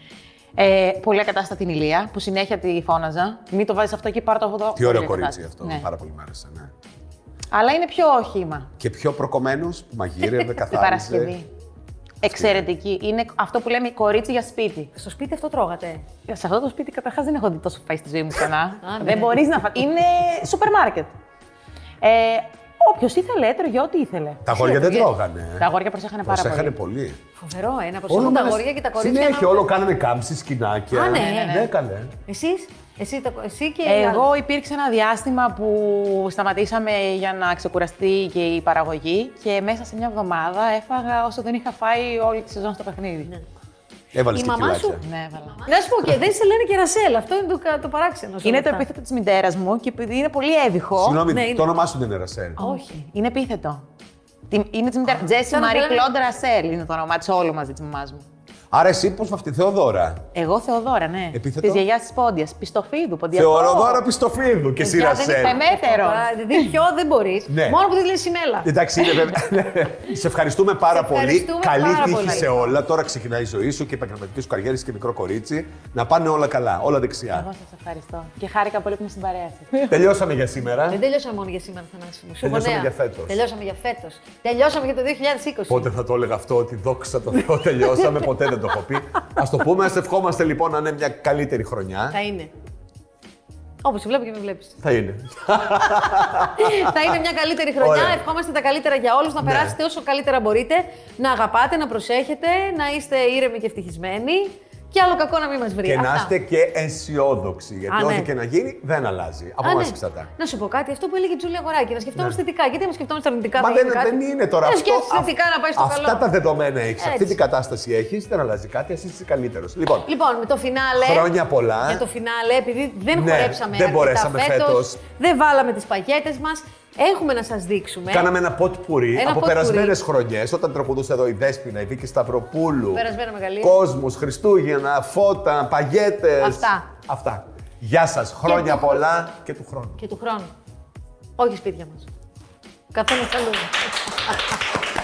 Ε, πολύ ακατάστατη την ηλία που συνέχεια τη φώναζα. Μην το βάζει αυτό εκεί, πάρ το αυτό. Τι ωραίο Πολύ κορίτσι ακατάστατη. αυτό. Ναι. Πάρα πολύ μ' άρεσε. Ναι. Αλλά είναι πιο χήμα. Και πιο προκομμένο που μαγείρευε, Η καθάριζε. Παρασκευή. Εξαιρετική. Είναι αυτό που λέμε κορίτσι για σπίτι. Στο σπίτι αυτό τρώγατε. Ε, Σε αυτό το σπίτι καταρχά δεν έχω δει τόσο φάει στη ζωή μου ξανά. Α, ναι. δεν μπορεί να φάει. Είναι σούπερ μάρκετ. Ε, Όποιο ήθελε, έτρωγε ό,τι ήθελε. Τα αγόρια δεν τρώγανε. ε. Τα αγόρια προσέχανε πάρα Προσέχανε πολύ. πολύ. Φοβερό, ένα από τα μας- αγόρια και τα κορίτσια. Συνέχεια όλο κάνανε κάμψη, σκηνάκια. Α, ναι, ναι, ναι. καλέ. Εσεί, εσύ, τα- εσύ και. οι Ε, Εγώ άλλοι. υπήρξε ένα διάστημα που σταματήσαμε για να ξεκουραστεί και η παραγωγή και μέσα σε μια εβδομάδα έφαγα όσο δεν είχα φάει όλη τη σεζόν στο παιχνίδι. Ναι, Έβαλε Η και μαμά σου- κιλάκια. έβαλα. Να σου πω και δεν σε λένε και Ρασέλ. Αυτό είναι το, κα- το παράξενο. σε Είναι όλα το αυτά. επίθετο τη μητέρα μου και επειδή είναι πολύ έβυχο. Συγγνώμη, Ναι, είναι- το όνομά σου δεν είναι Ρασέλ. Όχι, είναι επίθετο. Τη- Είναι τη μητέρα. Τζέσι Σαν να Μαρή λέμε- Κλόντ Ρασέλ είναι το όνομά τη, όλο μαζί τη μαμά μου. Άρα εσύ πώ βαφτεί, Θεοδώρα. Εγώ Θεοδώρα, ναι. Επίθετο. Τη γιαγιά τη Πόντια. Πιστοφίδου, Ποντιακό. Θεοδώρα Πιστοφίδου και Παιδιά, σειρά δεν είστε με- Μέτερο. Τώρα, Δηλαδή πιο δεν μπορεί. Ναι. Μόνο που τη λέει συνέλα. Εντάξει, είναι βέβαια. Σε ευχαριστούμε πάρα Σε πολύ. ευχαριστούμε Καλή πάρα τύχη πολύ. σε όλα. Τώρα ξεκινάει η ζωή σου και η επαγγελματική σου καριέρα και μικρό κορίτσι. Να πάνε όλα καλά, όλα δεξιά. Εγώ σα ευχαριστώ. Και χάρηκα πολύ που με συμπαρέασε. Τελειώσαμε για σήμερα. Δεν τελειώσαμε μόνο για σήμερα, Θανάση μου. Σου Τελειώσαμε γονέα. για φέτος. Τελειώσαμε για φέτο. Τελειώσαμε για το 2020. Πότε θα το έλεγα αυτό, ότι δόξα τω Θεώ τελειώσαμε, ποτέ δεν το έχω πει. Α το πούμε, α ευχόμαστε λοιπόν να είναι μια καλύτερη χρονιά. Θα είναι. Όπω σε βλέπω και με βλέπει. Θα είναι. θα είναι μια καλύτερη χρονιά. Ωραία. Ευχόμαστε τα καλύτερα για όλου. Να Ναι. περάσετε όσο καλύτερα μπορείτε. Να αγαπάτε, να προσέχετε, να είστε ήρεμοι και ευτυχισμένοι. Και άλλο κακό να μην μα βρει. Και Αυτά. να είστε και αισιόδοξοι. Γιατί Α, ό,τι ναι. και να γίνει δεν αλλάζει. Από Α, εμά ναι. εξαρτάται. Να σου πω κάτι, αυτό που έλεγε η Τζούλια Αγοράκη, να σκεφτόμαστε θετικά. Γιατί να σκεφτόμαστε αρνητικά. Ναι. Μα θα δεν, γίνει κάτι. δεν είναι τώρα Να αυτό. σκέφτεσαι αυ- θετικά να πάει στο αυτά καλό. τα δεδομένα έχει. Έτσι. Αυτή την κατάσταση έχει. Δεν αλλάζει κάτι. Εσύ είσαι καλύτερο. Λοιπόν, Λοιπόν, με το φινάλε. Χρόνια πολλά. Για το φινάλε, επειδή δεν Ναι, χορέψαμε δεν αρκετά μπορέσαμε φέτος. Δεν βάλαμε τι παγιέτε μα. Έχουμε να σα δείξουμε. κάναμε ένα ποτ πουρί Ένα από potpourri. περασμένε χρονιέ. Όταν τραγουδούσε εδώ η Δέσποινα, η Βίκη Σταυροπούλου. Περασμένα μεγαλεία. Κόσμο, Χριστούγεννα, φώτα, παγέτε. Αυτά. Αυτά. Γεια σα. Χρόνια του πολλά και του χρόνου. Και του χρόνου. Όχι σπίτια μα. Καθένα καλό.